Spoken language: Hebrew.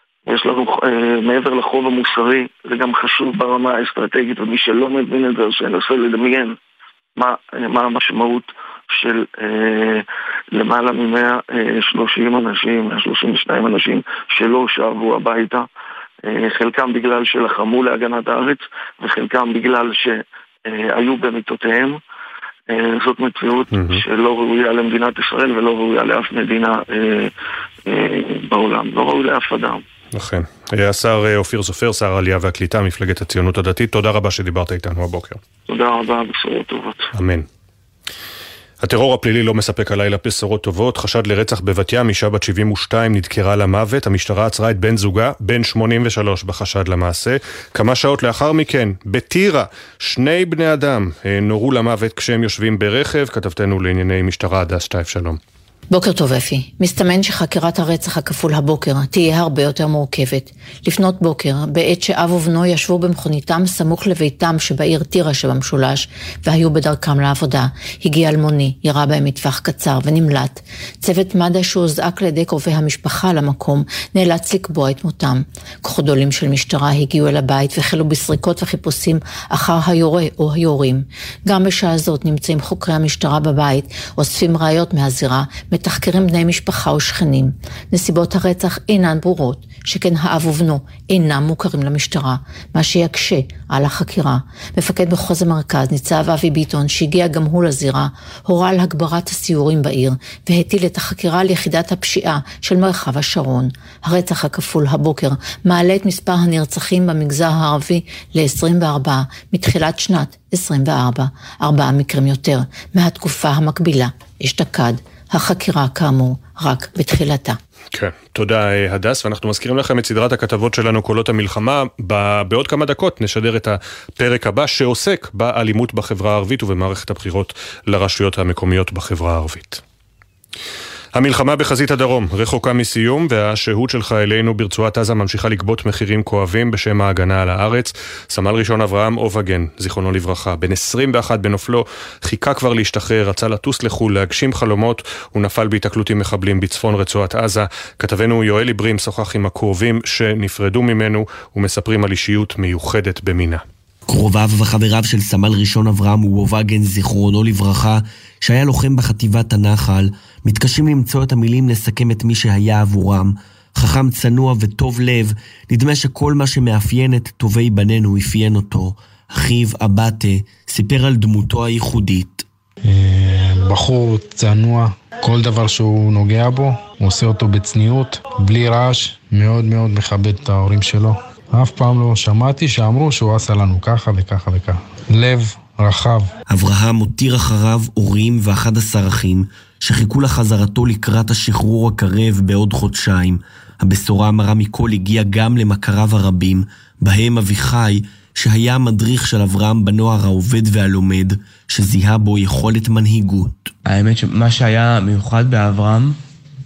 יש לנו, אה, מעבר לחוב המוסרי, זה גם חשוב ברמה האסטרטגית, ומי שלא מבין את זה, שינסה לדמיין מה, מה המשמעות של אה, למעלה מ-130 אנשים, 132 אנשים שלא שבו הביתה, אה, חלקם בגלל שלחמו להגנת הארץ וחלקם בגלל שהיו במיטותיהם. אה, זאת מציאות mm-hmm. שלא ראויה למדינת ישראל ולא ראויה לאף מדינה אה, אה, בעולם, לא ראוי לאף אדם. אכן. השר אה, אופיר סופר, שר העלייה והקליטה, מפלגת הציונות הדתית, תודה רבה שדיברת איתנו הבוקר. תודה רבה, בשורות טובות. אמן. הטרור הפלילי לא מספק הלילה בשורות טובות. חשד לרצח בבת ים, אישה בת 72 נדקרה למוות. המשטרה עצרה את בן זוגה, בן 83, בחשד למעשה. כמה שעות לאחר מכן, בטירה, שני בני אדם אה, נורו למוות כשהם יושבים ברכב. כתבתנו לענייני משטרה, הדס שטייף שלום. בוקר טוב אפי. מסתמן שחקירת הרצח הכפול הבוקר תהיה הרבה יותר מורכבת. לפנות בוקר, בעת שאב ובנו ישבו במכוניתם סמוך לביתם שבעיר טירה שבמשולש, והיו בדרכם לעבודה, הגיע אלמוני, ירה בהם מטווח קצר ונמלט. צוות מד"א שהוזעק על ידי קרובי המשפחה למקום, נאלץ לקבוע את מותם. כוחות גדולים של משטרה הגיעו אל הבית והחלו בסריקות וחיפושים אחר היורה או היורים. גם בשעה זאת נמצאים חוקרי המשטרה בבית, אוספים ראיות מהזירה, מתחקרים בני משפחה ושכנים. נסיבות הרצח אינן ברורות, שכן האב ובנו אינם מוכרים למשטרה, מה שיקשה על החקירה. מפקד מחוז המרכז, ניצב אבי ביטון, שהגיע גם הוא לזירה, הורה על הגברת הסיורים בעיר, והטיל את החקירה על יחידת הפשיעה של מרחב השרון. הרצח הכפול הבוקר מעלה את מספר הנרצחים במגזר הערבי ל-24 מתחילת שנת 24, ארבעה מקרים יותר מהתקופה המקבילה אשתקד. החקירה כאמור רק בתחילתה. כן, תודה אה, הדס, ואנחנו מזכירים לכם את סדרת הכתבות שלנו קולות המלחמה. בעוד כמה דקות נשדר את הפרק הבא שעוסק באלימות בחברה הערבית ובמערכת הבחירות לרשויות המקומיות בחברה הערבית. המלחמה בחזית הדרום רחוקה מסיום והשהות של חיילינו ברצועת עזה ממשיכה לגבות מחירים כואבים בשם ההגנה על הארץ. סמל ראשון אברהם אובגן, זיכרונו לברכה, בן 21 בנופלו, חיכה כבר להשתחרר, רצה לטוס לחו"ל, להגשים חלומות, הוא נפל בהיתקלות עם מחבלים בצפון רצועת עזה. כתבנו יואל עיברים שוחח עם הקרובים שנפרדו ממנו ומספרים על אישיות מיוחדת במינה. קרוביו וחבריו של סמל ראשון אברהם וובגן, זיכרונו לברכה, שהיה לוחם בחטיבת הנחל, מתקשים למצוא את המילים לסכם את מי שהיה עבורם. חכם צנוע וטוב לב, נדמה שכל מה שמאפיין את טובי בנינו אפיין אותו. אחיו, אבטה, סיפר על דמותו הייחודית. אה, בחור צנוע, כל דבר שהוא נוגע בו, הוא עושה אותו בצניעות, בלי רעש, מאוד מאוד מכבד את ההורים שלו. אף פעם לא שמעתי שאמרו שהוא עשה לנו ככה וככה וככה. לב רחב. אברהם הותיר אחריו הורים ואחד עשר אחים, שחיכו לחזרתו לקראת השחרור הקרב בעוד חודשיים. הבשורה המרה מכל הגיעה גם למכריו הרבים, בהם אביחי, שהיה המדריך של אברהם בנוער העובד והלומד, שזיהה בו יכולת מנהיגות. האמת שמה שהיה מיוחד באברהם